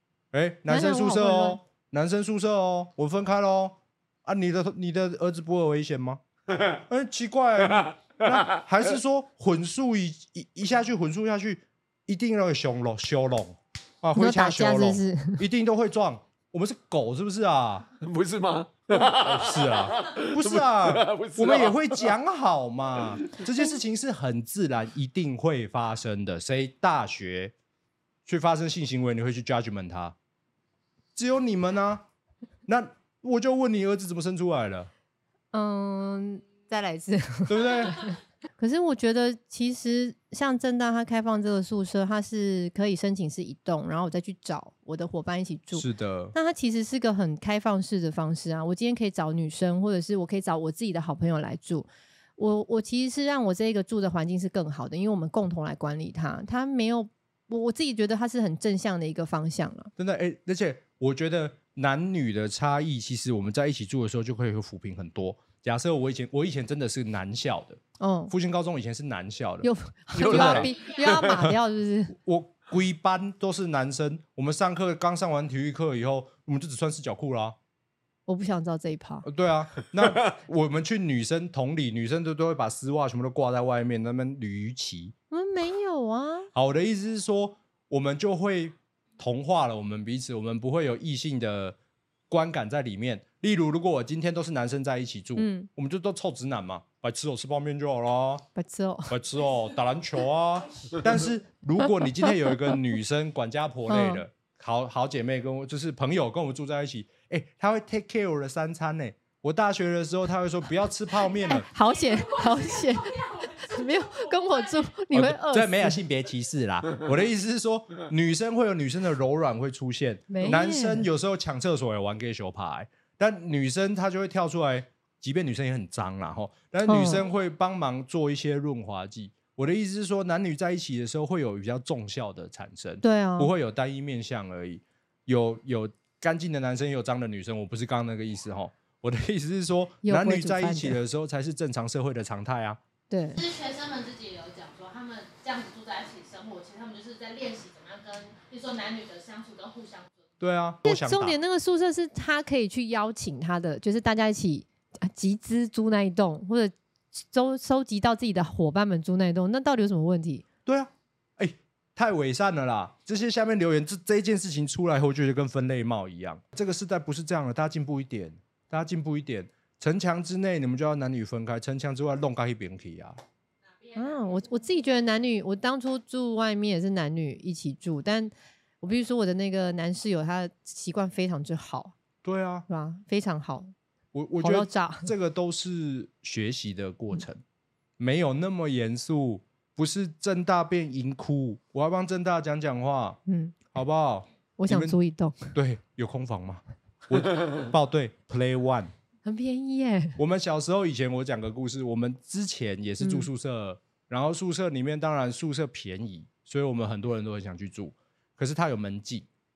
哎、男生宿舍男生我好混哦，男生宿舍哦，我分开喽。啊，你的你的儿子不会有危险 吗？嗯、奇怪、那还是说混宿一一一下去混宿下去，一定要有熊龙修龙啊，你会说掐打修架是龙，不是？一定都会撞。我们是狗是不是 啊？痛， 不是吗？哦是啊，不是啊，不是我啊们也会讲好嘛。这件事情是很自然，一定会发生的。谁大学去发生性行为，你会去 judgment 他？只有你们啊。那我就问你，儿子怎么生出来了，嗯，再来一次。 对不对？可是我觉得，其实像正大它开放这个宿舍，它是可以申请是一栋，然后我再去找我的伙伴一起住。是的，那它其实是个很开放式的方式啊。我今天可以找女生，或者是我可以找我自己的好朋友来住。我我其实是让我这个住的环境是更好的，因为我们共同来管理它。它没有我我自己觉得它是很正向的一个方向啊了。真的哎、而且我觉得男女的差异，其实我们在一起住的时候就可以有抚平很多。假设我以前我以前真的是男校的，哦，复兴高中以前是男校的， 又又又来要逼又要码掉，是不是？ 我规班都是男生，我们上课刚上完体育课以后，我们就只穿四角裤啦。我不想知道这一趴。呃对啊，那 我们去女生同理，女生都都会把丝袜全部都挂在外面，那边捋齐。我们没有啊，好，我的意思是说，我们就会同化了我们彼此，我们不会有异性的观感在里面。例如，如果我今天都是男生在一起住，嗯我们就都臭直男嘛，白吃哦，吃泡面就好啦，白痴哦。白吃哦，打篮球啊。但是如果你今天有一个女生管家婆类的，好好姐妹跟我就是朋友跟我住在一起，哎、她会 take care 我的三餐呢、我大学的时候，她会说不要吃泡面了。哎好险，好险！ 没有跟我住，你会饿哦死。这没有性别歧视啦。 我的意思是说，女生会有女生的柔软会出现没有，男生有时候抢厕所也玩 gay 球牌、欸但女生她就会跳出来，即便女生也很脏啦吼，但嗯是女生会帮忙做一些润滑剂。我的意思是说，男女在一起的时候会有比较重效的产生，对啊，不会有单一面相而已。有有干净的男生，也有脏的女生，我不是刚刚那个意思吼。我的意思是说，有男不会女煮在一饭起的的时候才是正常社会的常态啊。对其实学生们自己也有讲说，他们这样子住在一起生活，其实他们就是在练习怎么样跟，比如说男女的相处跟互相尊重。对啊，但多想打重点那个宿舍是他可以去邀请他的，就是大家一起啊集资租那一栋，或者收收集到自己的伙伴们租那一栋，那到底有什么问题？对啊，哎、太伪善了啦！这些下面留言，这这一件事情出来后，觉得跟分类帽一样。这个时代不是这样的，大家进步一点，大家进步一点。城墙之内，你们就要男女分开；城墙之外，弄开一边去啊。啊，我我自己觉得男女，我当初住外面也是男女一起住，但我必须说我的那个男室友他的习惯非常之好，对啊，是吧？非常好，我我好觉到得炸。这个都是学习的过程，没有那么严肃。不是正大变淫窟，我要帮正大讲讲话，嗯，好不好？ 我想们租一栋，对，有空房吗？我 报对，Play One。很便宜耶。我们小时候以前我讲个故事，我们之前也嗯是住宿舍，然后宿舍里面当然宿舍便宜，所以我们很多人都很想去住，可是它有门禁，